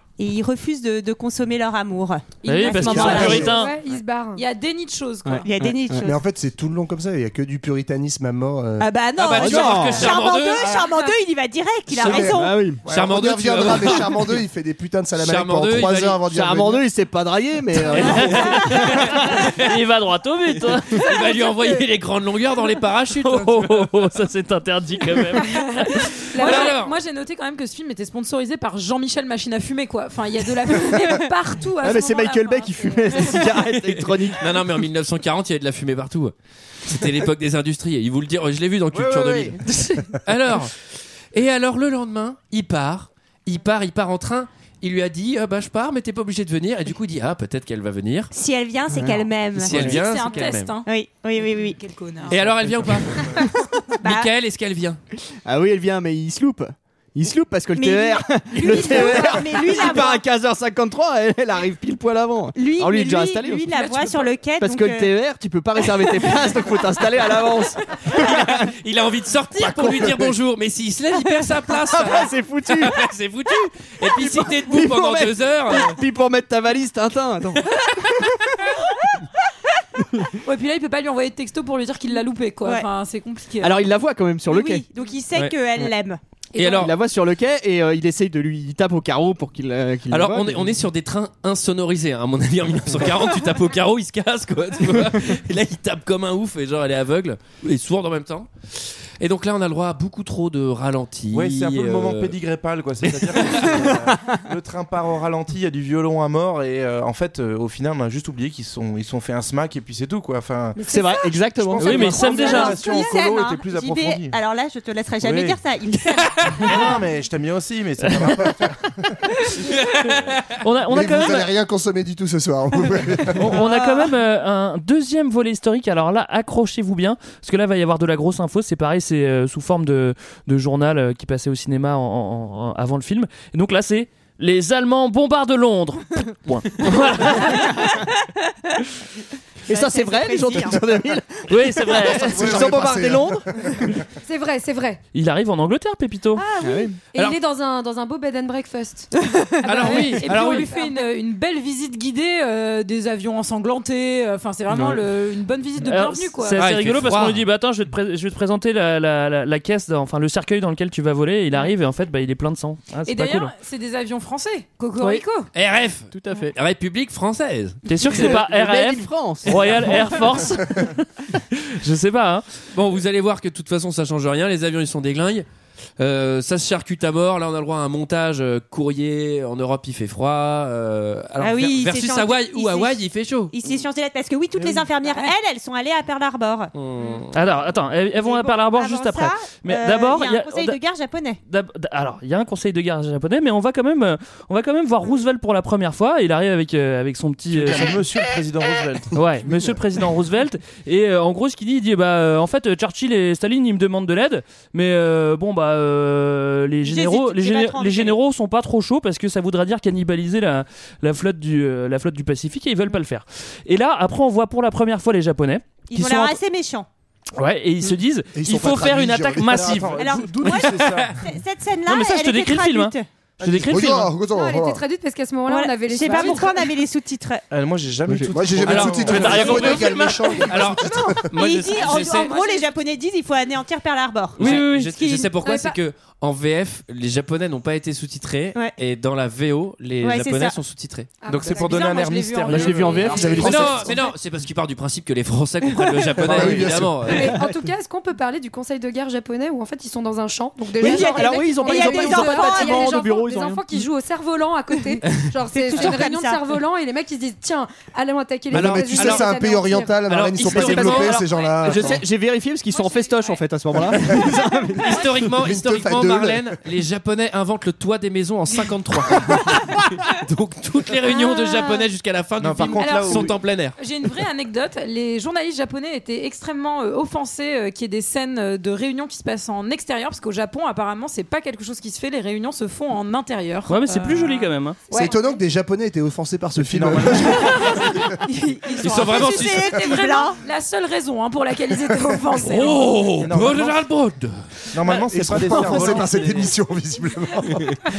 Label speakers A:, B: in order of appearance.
A: Et ils refusent de, de consommer leur amour.
B: Bah oui,
A: à ce
B: parce qu'ils sont
A: moment-là.
B: puritains.
C: Ouais, il se barre.
D: Il y a déni de choses, quoi.
B: Ouais.
A: Il y a des niches.
E: Mais en fait, c'est tout le long comme ça. Il y a que du puritanisme à mort. euh.
A: Ah bah non,
F: Ah bah, tu
A: non.
F: vois, que Charmant
A: Charmant 2,
F: deux,
A: Charmant 2, il y va direct, il a
E: C'est vrai.
A: raison.
G: Bah
H: Ah oui.
E: Ouais,
F: Charmant
E: on y
F: deux, tu vas
E: reviendra,
F: voir.
E: mais Charmant 2, il fait des putains de salamandres
F: Charmant
E: pendant
F: deux, il
E: 3
F: valide.
E: heures avant d'y
H: Charmant
E: revenir.
H: 2, il s'est pas draillé, mais. euh,
B: Il va droit au but. hein.
F: Il va lui envoyer les grandes longueurs dans les parachutes. hein.
B: Oh, oh, oh, oh, ça c'est interdit quand même.
D: Moi,
F: Alors,
D: j'ai-
F: alors.
D: Moi, j'ai noté quand même que ce film était sponsorisé par Jean-Michel Machine à fumer, quoi. Enfin, il y a de la fumée partout. à
H: Ah,
D: ce
H: mais c'est
D: moment-là,
H: Michael Bay
D: enfin,
H: qui
D: c'est-
H: fumait ses cigarettes électroniques.
F: Non, non, mais en 1940, il y avait de la fumée partout. C'était l'époque des industries. Et ils vous le dire, je l'ai vu dans Culture
E: ouais,
F: 2000. Alors, et alors le lendemain, il part, il part, il part en train. Il lui a dit, Ah bah je pars, mais t'es pas obligé de venir. Et du coup, il dit, ah peut-être qu'elle va venir.
A: Si elle vient, c'est qu'elle m'aime.
F: Si elle
D: C'est un
F: vient, c'est qu'elle
D: test,
F: m'aime.
D: hein.
A: Oui, oui, oui, oui.
D: Quel connard.
F: Et alors, elle vient ou pas
A: Bah,
F: Michael, est-ce qu'elle vient
H: Ah oui, elle vient, mais il se loupe. Il se loupe parce que le
A: Mais
H: TER.
A: lui,
H: le
A: il
H: TER.
A: voit, mais lui,
H: il
A: la
H: part à
A: voit.
H: 15h53, elle, elle arrive pile poil avant.
A: Lui,
H: Alors, lui, il
A: mais
H: est déjà
A: lui-
H: installé,
A: lui,
H: aussi.
A: la voit sur le quai.
H: Parce
A: donc,
H: que
A: euh,
H: le TER, tu peux pas réserver tes places, donc faut t'installer à l'avance.
F: Il a envie de sortir pour lui dire bonjour. Mais s'il se lève, il perd sa place.
H: Ah bah, c'est foutu.
F: c'est foutu. Et puis, si t'es debout
H: il faut
F: pendant
H: mettre-
F: deux heures. euh,
H: Puis pour mettre ta valise, Tintin. Attends.
A: euh,
D: Ouais, puis là, il peut pas lui envoyer de texto pour lui dire qu'il l'a loupé, quoi.
A: Ouais.
D: Enfin, c'est compliqué.
H: Alors, il la voit quand même sur le
A: oui,
H: quai.
A: donc il sait
F: Ouais.
A: qu'elle l'aime.
F: Et alors,
H: Il la voit sur le quai et euh, il essaye de lui. Il tape au carreau pour qu'il. euh, qu'il le
F: Alors
H: voie,
F: on
H: mais-
F: est, on est sur des trains insonorisés. hein. À mon avis, en 1940, tu tapes au carreau, il se casse quoi. tu vois. et là, il tape comme un ouf et genre elle est aveugle et sourde en même temps. Et donc là, on a le droit à beaucoup trop de ralentis.
G: Ouais, c'est un peu le moment
F: euh,
G: pédigrépal, quoi. C'est-à-dire que euh, le train part au ralenti, il y a du violon à mort, et euh, en fait, euh, au final, on a juste oublié qu'ils sont, ils sont fait un smack, et puis c'est tout, quoi. Enfin,
H: C'est vrai, exactement.
B: Oui, mais ils s'aiment déjà.
G: La relation en
A: Il
G: colo
A: s'aime, hein.
G: était plus
A: JB,
G: approfondie.
A: Alors là, je te laisserai jamais
G: Oui.
A: dire ça. Il s'aime.
G: non, mais je t'aime bien aussi, mais ça va pas.
B: On a, on a
E: Mais
B: quand
E: vous
B: même
E: n'allez rien consommer du tout ce soir. on vous-
B: On, on a quand même euh, un deuxième volet historique. Alors là, accrochez-vous bien, parce que là, va y avoir de la grosse info. C'est pareil, c'est euh, sous forme de, de journal euh, qui passait au cinéma en- en- en- avant le film. Et donc là, c'est les Allemands bombardent Londres. Point. Voilà.
H: Et ça, c'est vrai, les gens de Culture 2000
B: Oui, c'est hein. vrai.
H: Ils ont bombardé Londres
C: C'est vrai, c'est vrai.
B: Il arrive en Angleterre, Pépito.
C: Ah oui. Et
B: Alors-
C: il est dans un, dans un beau bed and breakfast.
B: Alors oui,
D: Et puis
B: alors
D: on
B: oui.
D: lui fait une, une belle visite guidée euh, des avions ensanglantés. euh, Enfin, c'est vraiment
B: Ouais.
D: le- une bonne visite de
B: Alors,
D: bienvenue, quoi.
B: C'est
C: Ah,
B: assez rigolo parce qu'on lui dit bah attends je vais te, pré- je vais te présenter la, la- la- la caisse dans- enfin le cercueil dans lequel tu vas voler et il arrive et en fait bah, il est plein de sang Ah,
D: Et
B: c'est pas
D: d'ailleurs,
B: cool
D: c'est des avions français, Cocorico.
F: RF
H: Tout à fait.
F: République française.
B: T'es sûr que c'est pas
H: Le Made in
B: RAF
H: France.
B: Royal Air Force Je sais pas. hein.
F: Bon, vous allez voir que de toute façon, ça change rien. Les avions, ils sont déglingues. Euh, ça se charcute à mort. Là, on a le droit à un montage euh, courrier. En Europe, il fait froid. Euh, alors,
A: Ah oui,
F: ver-
A: il s'est
F: versus
A: changé-
F: Hawaï
A: il
F: ou
A: s'est-
F: Hawaï, il fait chaud.
A: Il s'est changé d'être parce que oui, toutes les infirmières, elles, elles sont allées à Pearl Harbor.
B: Alors attends, elles, elles vont à Pearl Harbor juste après. Mais
A: Euh,
B: d'abord
A: il y a un conseil de gare japonais.
B: D'ab- d- Alors, il y a un conseil de garde japonais, mais on va quand même, euh, on va quand même voir Roosevelt pour la première fois. Il arrive avec, euh, avec son petit. euh, son-
G: Monsieur le président Roosevelt.
B: Ouais, Monsieur le Président Roosevelt. Et euh, en gros, ce qu'il dit, il dit bah euh, en fait, euh, Churchill et Staline, ils me demandent de l'aide, mais euh, bon bah euh, les généraux,
H: J'hésite,
B: les,
H: j'ai
B: géné-
H: pas trop
B: les
H: envie
B: généraux sont pas trop chauds parce que ça voudra dire cannibaliser la, la flotte du euh, la flotte du Pacifique et ils veulent pas le faire. Et là, après, on voit pour la première fois les Japonais.
A: Ils
B: qui
A: ont
B: sont
A: l'air
B: en-
A: assez méchants.
B: Ouais, et ils se disent,
E: ils sont
B: il
E: pas
B: faut faire
E: traduits,
B: une
E: genre,
B: attaque
E: les-
B: massive.
A: Alors, moi, c- cette scène-là,
B: Non, mais ça, je
A: elle
B: te
A: était
B: décris le film, hein.
A: traduite.
B: Je te décris le film. hein.
C: Non, elle était traduite parce qu'à ce moment-là,
A: Voilà,
C: on avait les
A: Je sais pas
C: sous-titres.
A: pourquoi on avait les sous-titres.
G: moi, j'ai jamais tout.
E: Moi, j'ai jamais
B: Alors,
E: sous-titré.
B: mais t'as rien compris au
E: Il y a le
B: film, hein.
E: méchant, il y a le
F: Alors, moi,
A: Et
F: je,
A: ils disent,
F: je
A: en, en
F: sais,
A: gros, les Japonais disent il faut anéantir Pearl Harbor.
F: je- je-
A: Ce qui-
F: je sais pourquoi,
A: Ouais,
F: c'est
A: pas-
F: que en VF, les Japonais n'ont pas été sous-titrés
A: Ouais.
F: et dans la VO, les
A: Ouais, c'est ça.
F: Japonais sont sous-titrés.
A: Ah,
G: Donc, c'est pour
D: bah, bizarre,
G: donner un
D: moi,
G: air
D: je l'ai vu en
G: mystérieux. Ah,
H: Là, Bah, je l'ai vu en VF, j'avais les
F: Mais non,
H: Français.
F: mais non, c'est parce qu'ils partent du principe que les Français comprennent le japonais,
E: Ah oui, bien sûr.
F: évidemment.
C: Mais en tout cas, est-ce qu'on peut parler du conseil de guerre japonais où en fait ils sont dans un champ donc
H: Oui, il y a- alors oui, ils ont
C: et
H: pas-
C: il y
H: ils
C: a
H: ont pas- ils
C: des
H: ont pas de
C: enfants, il y a
H: bâtiment,
C: des
H: de
C: enfants-
H: bureau, ils
C: des
H: ont rien.
C: enfants qui jouent au cerf-volant à côté. Genre, c'est c'est une
A: toujours comme
C: réunion de
A: ça.
C: cerf-volant et les mecs ils se disent tiens, allons attaquer les
F: Alors,
E: mais
C: États-Unis,
E: tu sais, c'est
C: les
E: un pays
C: anéantir.
E: oriental, la
F: Alors,
E: marine, ils sont pas
F: historiquement-
E: développés,
F: alors,
E: ces gens-là.
H: Je sais, j'ai vérifié parce qu'ils sont en festoche en fait à ce moment-là.
F: Historiquement,
E: Une teuf
F: historiquement
E: à deux.
F: Marlène, les Japonais inventent le toit des maisons en 53. Donc toutes les réunions
A: Ah.
F: de Japonais jusqu'à la fin
G: Non,
F: du
G: par
F: film
G: contre,
D: là où-
F: sont en plein air.
D: J'ai une vraie anecdote. Les journalistes japonais étaient extrêmement euh, offensés euh, qu'il y ait des scènes euh, de réunions qui se passent en extérieur, parce qu'au Japon, apparemment, c'est pas quelque chose qui se fait. Les réunions se font en intérieur.
B: Ouais, mais c'est
D: Euh,
B: plus joli quand même. hein.
E: C'est étonnant que des Japonais aient été offensés par ce film.
F: Ils sont vraiment
A: Tu sais,
F: six-
A: t'es
D: C'est
A: blanc.
D: vraiment la seule raison hein, pour laquelle ils étaient offensés. hein.
F: Oh,
G: Non,
F: Brother
G: vraiment.
F: Albert.
G: Normalement,
E: Ils
G: c'est
E: sont
G: pas des
E: pas offensés
G: cerfs-volants.
E: par
G: c'est
E: cette
G: des-
E: émission, visiblement.